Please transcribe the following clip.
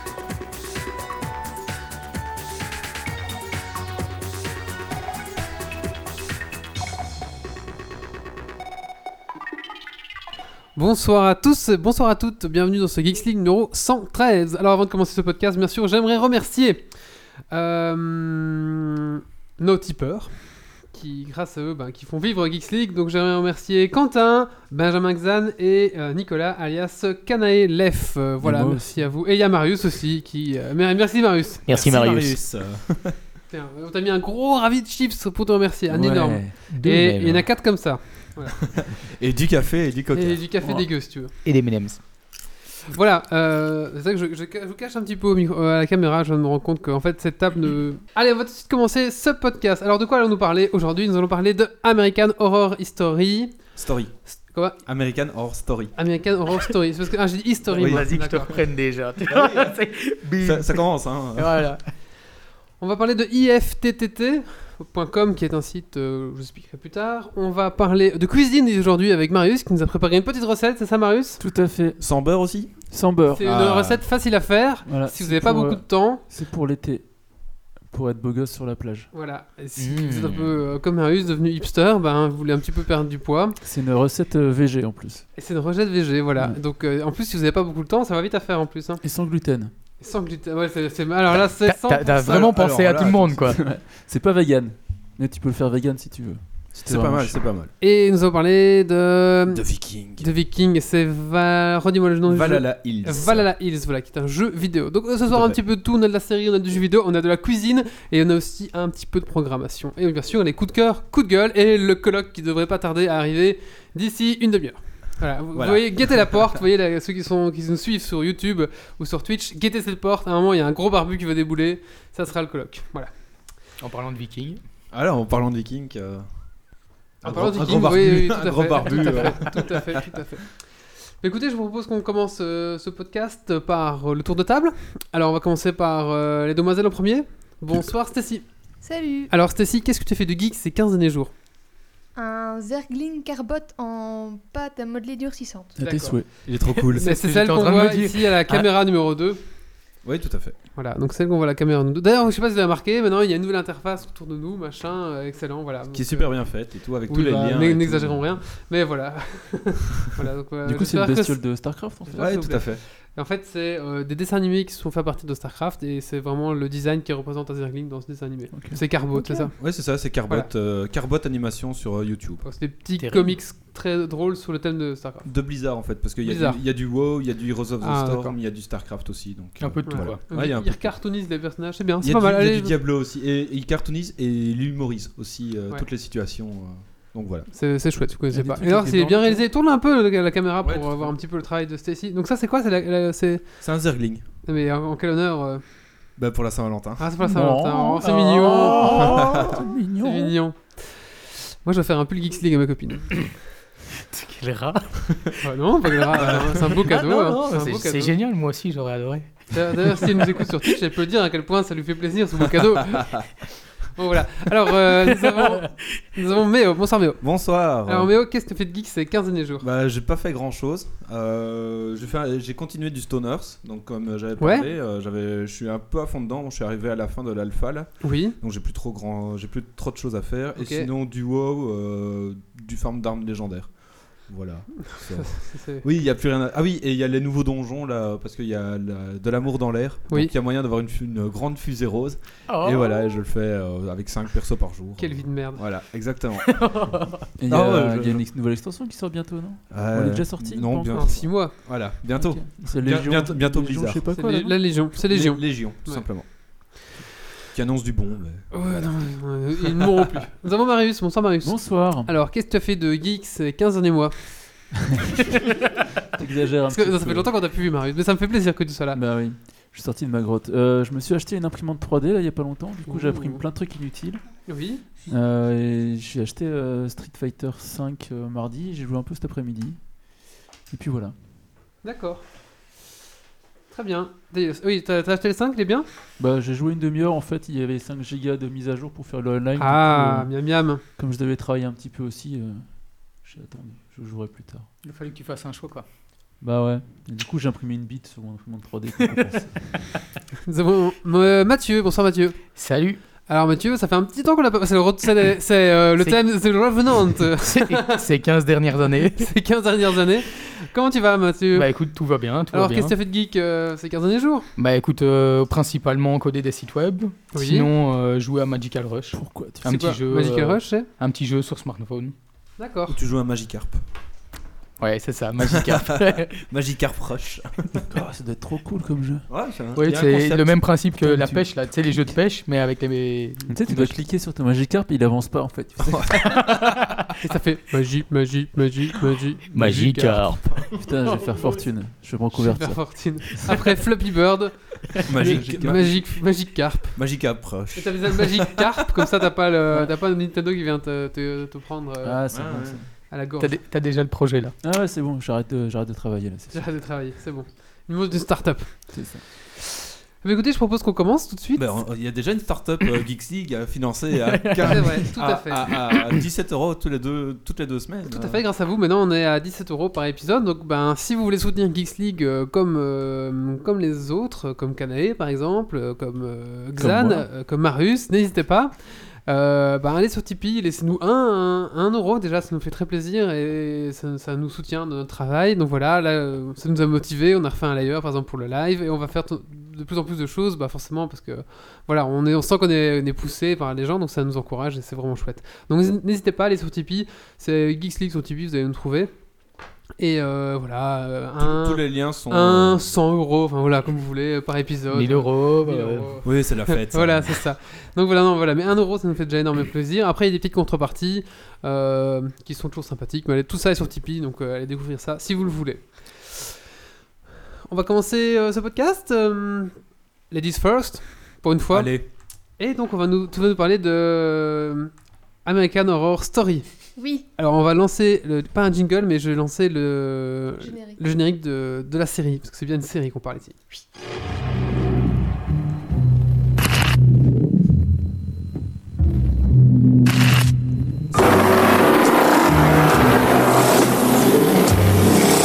Bonsoir à tous, bonsoir à toutes, bienvenue dans ce Geeks League numéro 113. Alors avant de commencer ce podcast, bien sûr, j'aimerais remercier euh, nos tipeurs, qui grâce à eux, ben, qui font vivre Geeks League. Donc j'aimerais remercier Quentin, Benjamin Xan et euh, Nicolas, alias Kanae Lef. Euh, voilà, Et moi merci à vous. Et il y a Marius aussi, qui... euh, mer- merci Marius. Merci, Marius. Euh, Tiens, on t'a mis un gros ravi de chips pour te remercier, un Ouais. énorme. Et il y en a quatre comme ça. Et du café et du coca. Et du café Voilà. dégueu si tu veux. Et des M&M's. Voilà, euh, c'est ça que je, je ca- je vous cache un petit peu au micro- euh, à la caméra, je viens de me rendre compte qu'en fait cette table ne... Allez, on va tout de suite commencer ce podcast. Alors de quoi allons-nous parler aujourd'hui Nous allons parler de American Horror History. Story. Quoi American Horror Story. American Horror Story. C'est parce que ah, j'ai dit History. Oui, moi. Vas-y, que je te D'accord. reprenne déjà. C'est- Bim. Ça, ça commence, hein. Voilà. On va parler de ifttt.com qui est un site, euh, je vous expliquerai plus tard. On va parler de cuisine aujourd'hui avec Marius qui nous a préparé une petite recette, c'est ça Marius Tout à fait, Sans beurre aussi sans beurre. C'est une Ah. recette facile à faire. Voilà, Si vous c'est n'avez pas pour, beaucoup euh, de temps, C'est pour l'été, pour être beau gosse sur la plage. Voilà, Et si Mmh. vous êtes un peu euh, comme Marius, devenu hipster, ben, vous voulez un petit peu perdre du poids. C'est une recette euh, VG en plus, Et c'est une rejet de VG, voilà. Mmh. Donc euh, en plus, si vous n'avez pas beaucoup de temps, ça va vite à faire en plus. Hein. et sans gluten. Sans gluten. Ouais, c'est, c'est- Alors là, c'est sans. T'as t'as vraiment Alors, pensé alors à là, tout le monde, quoi. c'est pas vegan, mais tu peux le faire vegan si tu veux. Si t'es C'est pas vraiment mal, chaud. c'est pas mal. Et nous avons parlé de. The Viking. de Viking. C'est. Va... Redis-moi le nom du jeu. Valhalla Hills. Valhalla Hills, voilà, qui est un jeu vidéo. Donc euh, ce soir, à un fait. petit peu de tout. On a de la série, on a du jeu vidéo, on a de la cuisine et on a aussi un petit peu de programmation. Et bien sûr, les coups de cœur, coups de gueule et le colloque qui devrait pas tarder à arriver d'ici une demi-heure. Voilà, vous, Voilà. vous voyez, guettez la porte. Vous voyez, là, ceux qui, sont, qui nous suivent sur YouTube ou sur Twitch, guettez cette porte. À un moment, il y a un gros barbu qui va débouler. Ça sera le colloque. Voilà. En parlant de Viking. Alors, Ah, en parlant de Viking. euh, En un parlant gros- du un King, gros barbu- oui, oui, tout à un gros fait, barbu, Tout à euh, fait, tout à fait, tout à fait. Mais Écoutez, je vous propose qu'on commence euh, ce podcast par euh, le tour de table. Alors, on va commencer par euh, les demoiselles en premier. Bonsoir, Stacy. Salut Alors, Stacy, qu'est-ce que tu as fait de geek ces 15 derniers jours Un Zergling Carbot en pâte à modeler durcissante. À tes D'accord. souhaits. Il est trop cool. Mais ce C'est que celle j'étais en qu'on train de me voit dire. ici à la caméra numéro 2. Oui, tout à fait. Voilà, donc celle qu'on voit à la caméra numéro 2. D'ailleurs, je sais pas si vous avez remarqué, maintenant il y a une nouvelle interface autour de nous, machin, euh, excellent, voilà. Qui est super bien faite et tout, avec Tous tous les liens. et tout. bah, N'exagérons rien, mais voilà. voilà donc, euh, Du coup, c'est j'espère une que bestiole de StarCraft en fait. S'il Ouais, vous tout plaît. à fait. Et En fait, c'est euh, des dessins animés qui sont faits à partir de StarCraft et c'est vraiment le design qui représente un Zergling dans ce dessin animé. Ok. C'est Carbot, c'est ça Ouais, c'est ça, c'est Carbot, Voilà. euh, Carbot Animation sur euh, YouTube. Bon, C'est des petits Terrible. comics très drôles sur le thème de StarCraft. De Blizzard en fait, parce qu'il y, a Blizzard. du- il y a du WoW, il y a du Heroes of the Ah, d'accord. Storm, il y a du StarCraft aussi. Donc, Un euh, peu de tout, voilà. quoi. Donc, Ouais, il y a un ils peu de tout. recartoonisent les personnages, c'est bien, Il y c'est a pas du- mal. il y a Allez, du Diablo aussi. Et, et il cartoonise et il humorise aussi euh, Ouais. toutes les situations. euh, donc voilà. c'est c'est chouette, vous connaissez Il y a pas. Et des trucs alors, qui c'est dorment, bien tout. réalisé. Tourne un peu la, la caméra Ouais, pour tout euh, à voir fait. un petit peu le travail de Stacy. Donc, ça, c'est quoi C'est la- la- c'est- C'est un Zergling. Mais en en quel honneur euh Bah pour la Saint-Valentin. Ah, c'est pas ça, Non. Valentin. Oh, c'est Oh, mignon. Oh. c'est C'est mignon. mignon. Moi, je vais faire un pull Geeks League à ma copine. Quel rat. Ah non, pas grave, hein, c'est un beau cadeau. Ah, hein, non, non, c'est un c'est- beau C'est cadeau. génial, moi aussi, j'aurais adoré. D'ailleurs, d'ailleurs, si elle nous écoute sur Twitch, elle peut dire à quel point ça lui fait plaisir ce beau cadeau. bon, voilà. Alors, euh, nous, avons, nous avons Méo. Bonsoir, Méo. Bonsoir. Alors, Méo, qu'est-ce que tu fais de geek ces 15 derniers jours Bah j'ai pas fait grand chose. j'ai fait- j'ai continué du Stoners. Donc comme j'avais Ouais. parlé, euh, j'avais, je suis un peu à fond dedans. Je suis arrivé à la fin de l'alpha là. Oui. Donc j'ai plus trop grand, j'ai plus trop de choses à faire. Ok. Et sinon du WoW, euh, du farm d'armes légendaires. Voilà. Ça. C'est- c'est- Oui, il y a plus rien. à- Ah oui, et il y a les nouveaux donjons là, parce qu'il y a la- de l'amour dans l'air. Oui. Donc il y a moyen d'avoir une, fu- une grande fusée rose. Oh. Et voilà, et je le fais euh, avec 5 persos par jour. Quelle vie de merde. Voilà, exactement. Et Il y a, Ah ouais, je- il y a une ex- nouvelle extension qui sort bientôt, non Euh, On est déjà sorti, je Non, pense. bien. En 6 mois. Voilà, bientôt. Ok. C'est Bien- Légion. bientôt- bientôt Légion, Blizzard. Je sais pas C'est quoi. hein. les- là. la Légion. C'est Légion. Lé- Légion, tout Ouais. simplement. Qui annonce du bon. mais- Ouais, non, euh, ils ne mourront plus. Nous avons Marius. Bonsoir, Marius. Bonsoir. Alors, qu'est-ce que tu as fait de geek ces 15 derniers mois T'exagères un Parce que petit non, Ah, ça fait peu. longtemps qu'on t'a plus vu, Marius. Mais ça me fait plaisir que tu sois là. Bah oui. Je suis sorti de ma grotte. Euh, je me suis acheté une imprimante 3D là il y a pas longtemps. Du coup, j'ai Ouh. appris plein de trucs inutiles. Oui. Euh, et j'ai acheté euh, Street Fighter 5 mardi. J'ai joué un peu cet après-midi. Et puis voilà. D'accord. Très bien. D'ailleurs, Oui, t'as t'as acheté le 5, il est bien Bah, j'ai joué une demi-heure. En fait, il y avait 5 gigas de mise à jour pour faire le online. Du coup, Ah, euh, miam miam. comme je devais travailler un petit peu aussi, euh, j'ai attendu. Je jouerai plus tard. Il a fallu que tu fasses un choix, quoi. Bah ouais. Et du coup, j'ai imprimé une bite sur mon imprimante 3D. comme on pense. Nous avons euh, Mathieu. Bonsoir Mathieu. Salut. Alors Mathieu, ça fait un petit temps qu'on l'a pas... parce que le re- C'est c'est, euh, le C'est- thème, c'est le revenant. Ces Ces 15 dernières années. 15 dernières années. Comment tu vas Mathieu Bah écoute, tout va bien. Tout va Alors bien. qu'est-ce que tu as fait de geek euh, ces 15 derniers jours Bah écoute, euh, principalement coder des sites web. Oui. Sinon, euh, jouer à Magical Rush. Pourquoi tu Un C'est petit quoi jeu, Magical euh, Rush, c'est Un petit jeu sur smartphone. D'accord. Tu joues à Magikarp. Ouais, c'est ça, Magical. Magikarp Rush. Oh, ça doit être trop cool comme jeu. Ouais, c'est un- il ouais, y a un c'est concept. le même principe que Putain, la tu- pêche, là. Tu sais, les jeux de pêche, mais avec les. Tu sais, tu dois cliquer sur ton Magikarp et il avance pas en fait. Tu sais, Et ça fait magie, magie, magie, magie. Magikarp. Putain, je vais faire fortune. Je vais me reconvertir. Super fortune. Après Fluffy Bird, Magic- Ma- Magic, Magic Carp. Magikarp Et Rush. t'as des Magic Carp, comme ça t'as pas, le, t'as pas le Nintendo qui vient te, te, te prendre euh, Ah, c'est Ouais, bon, ouais. ça. à la gorge. T'as dé- t'as déjà le projet, là. Ah ouais, c'est bon, j'arrête de, j'arrête de travailler là. C'est, J'ai hâte de travailler, c'est bon. Une mode de start-up. c'est ça. Mais Bah, écoutez, je propose qu'on commence tout de suite. Ben, on- Il y a déjà une start-up euh, Geeks League euh, financée à, c'est 15 vrai, tout à, fait. à- à 17 euros tous les deux, toutes les deux semaines. Tout à fait, grâce à vous, maintenant on est à 17 euros par épisode. Donc, ben, si vous voulez soutenir Geeks League euh, comme, euh, comme les autres, euh, comme Kanae par exemple, euh, comme euh, Xan, moi. euh, comme Marius, n'hésitez pas. Euh, ben, allez sur Tipeee, laissez-nous 1 un, un euro déjà, ça nous fait très plaisir et ça, ça nous soutient dans notre travail. Donc voilà, là, euh, ça nous a motivés. On a refait un layer par exemple pour le live et on va faire t- de plus en plus de choses, bah forcément parce que voilà, on, est, on sent qu'on est, on est poussé par les gens, donc ça nous encourage et c'est vraiment chouette. Donc n'hésitez pas, allez sur Tipeee, c'est Geeks League sur Tipeee, vous allez nous trouver. Et euh, voilà, euh, Tous- un, Tous les euh. liens sont. un 100 euros, enfin voilà, comme vous voulez, euh, par épisode. 1000 euros. 1000 euh, euros. bah, Oui, c'est la fête. ça. Voilà, c'est ça. Donc voilà, non, voilà, mais 1 euro, ça nous fait déjà énormément plaisir. Après, il y a des petites contreparties euh, qui sont toujours sympathiques. Mais allez, tout ça est sur Tipeee, donc euh, allez découvrir ça si vous le voulez. On va commencer euh, ce podcast. euh, ladies first, pour une fois. Allez. Et donc, on va nous, tu vas nous parler de euh, American Horror Story. Oui, Alors, on va lancer, le, pas un jingle, mais je vais lancer le, générique. Euh, le générique de, de la série, parce que c'est bien une série qu'on parle ici.